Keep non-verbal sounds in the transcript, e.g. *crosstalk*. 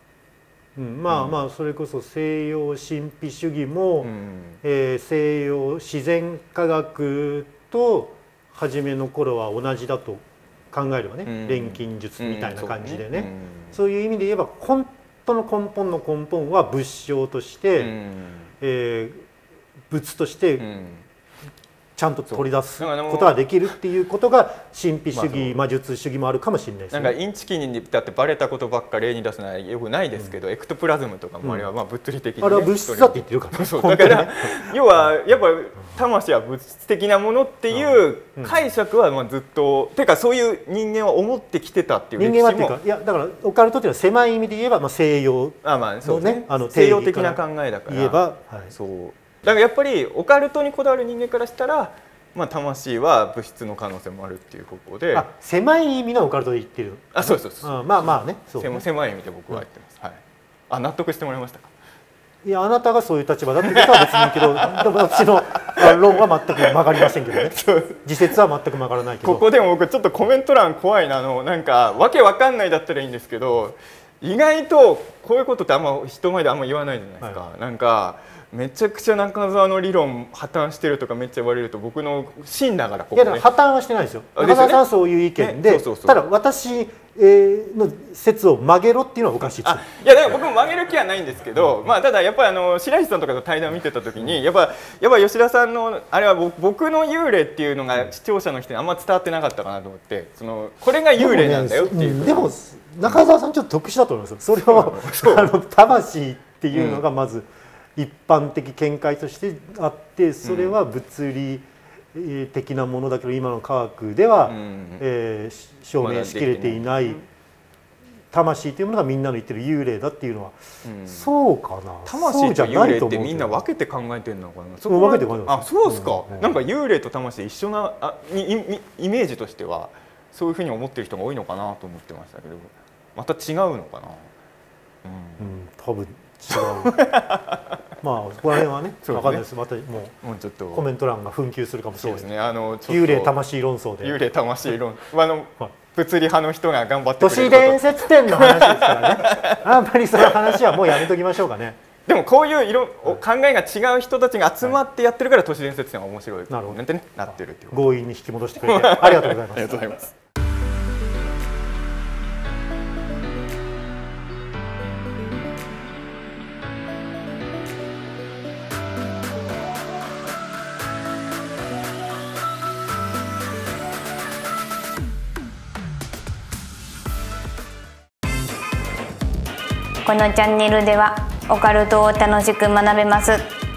うんまあまあそれこそ西洋神秘主義も、うん。えー西洋自然科学と初めの頃は同じだと考えればね、うん。錬金術みたいな感じでね,、うんそういう意味で言えば本当の根本の根本は仏性として、うん。えー仏としてゃんと取り出すことができるっていうことが神秘主まあ義、魔術主義もあるかもしれないですね。なんかインチキにだってバレたことばっか例に出すのはよくないですけど、エクトプラズムとかもあれはまあ物理的に、ねあれは物質だって言ってるからね。そうだから要はやっぱ魂は物質的なものっていう解釈はまあずっと、てかそういう人間は思ってきてたっていう人歴史も間はっていうかいやだからオカルトっていうのは狭い意味で言えば、まあ、西洋あまあそうねのね。あの西洋的な考えだから。言えば、はい、そうだからやっぱりオカルトにこだわる人間からしたらまあ、魂は物質の可能性もあるっていう方向で。あ狭い意味のオカルトで言ってる。あそうそうそう、う。んまあまあね。ね。狭狭い意味で僕は言ってます、はい。あ納得してもらいましたか？いやあなたがそういう立場だってことは別にいいけど *laughs* でも私のあ論は全く曲がりませんけどね。*laughs* 自説は全く曲がらないけど。ここでも僕ちょっとコメント欄怖いなあのなんかわけわかんないだったらいいんですけど意外とこういうことってあんま人前であんま言わないじゃないですか、はなんかめちゃくちゃ中澤の理論破綻してるとかめっちゃ言われると僕の芯だからここねいや破綻はしてないですよ。中澤さんはそういう意見で、ねただ私えーの説を曲げろっていうのはおかしいいやでも僕も曲げる気はないんですけど、まあ、ただやっぱりあの白石さんとかと対談を見てた時にやっぱやっぱ吉田さんのあれは僕僕の幽霊っていうのが視聴者の人にあんま伝わってなかったかなと思ってそのこれが幽霊なんだよっていう。でも,、中澤さんちょっと特殊だと思いますよ。それを *laughs* あの魂っていうのがまず一般的見解としてあってそれは物理的なものだけど今の科学では、うんえー証明しきれていない魂というものがみんなの言ってる幽霊だっていうのは、うん。そうかな？魂そうじゃと幽霊ってないと思うけど。みんな分けて考えてるのかな？そ分けて考えてあそうですか、なんか幽霊と魂一緒なあにイメージとしてはそういうふうに思ってる人が多いのかなと思ってましたけど。また違うのかな、うん。うん、多分違う *laughs* まあここら辺はね *laughs* そうですね。分かんないです。またももうちょっと。うコメント欄が紛糾するかもしれない。ですね。あの幽霊魂論争で。幽霊魂論。あのはい物理派の人が頑張って都市伝説展の話ですからね。*laughs* あんまりその話はもうやめときましょうかね。でもこういう色お考えが違う人たちが集まってやってるから都市伝説展は面白い。なるほど。ねなってるっていう強引に引き戻してくれて。ありがとうございます。ありがとうございますこのチャンネルではオカルトを楽しく学べます。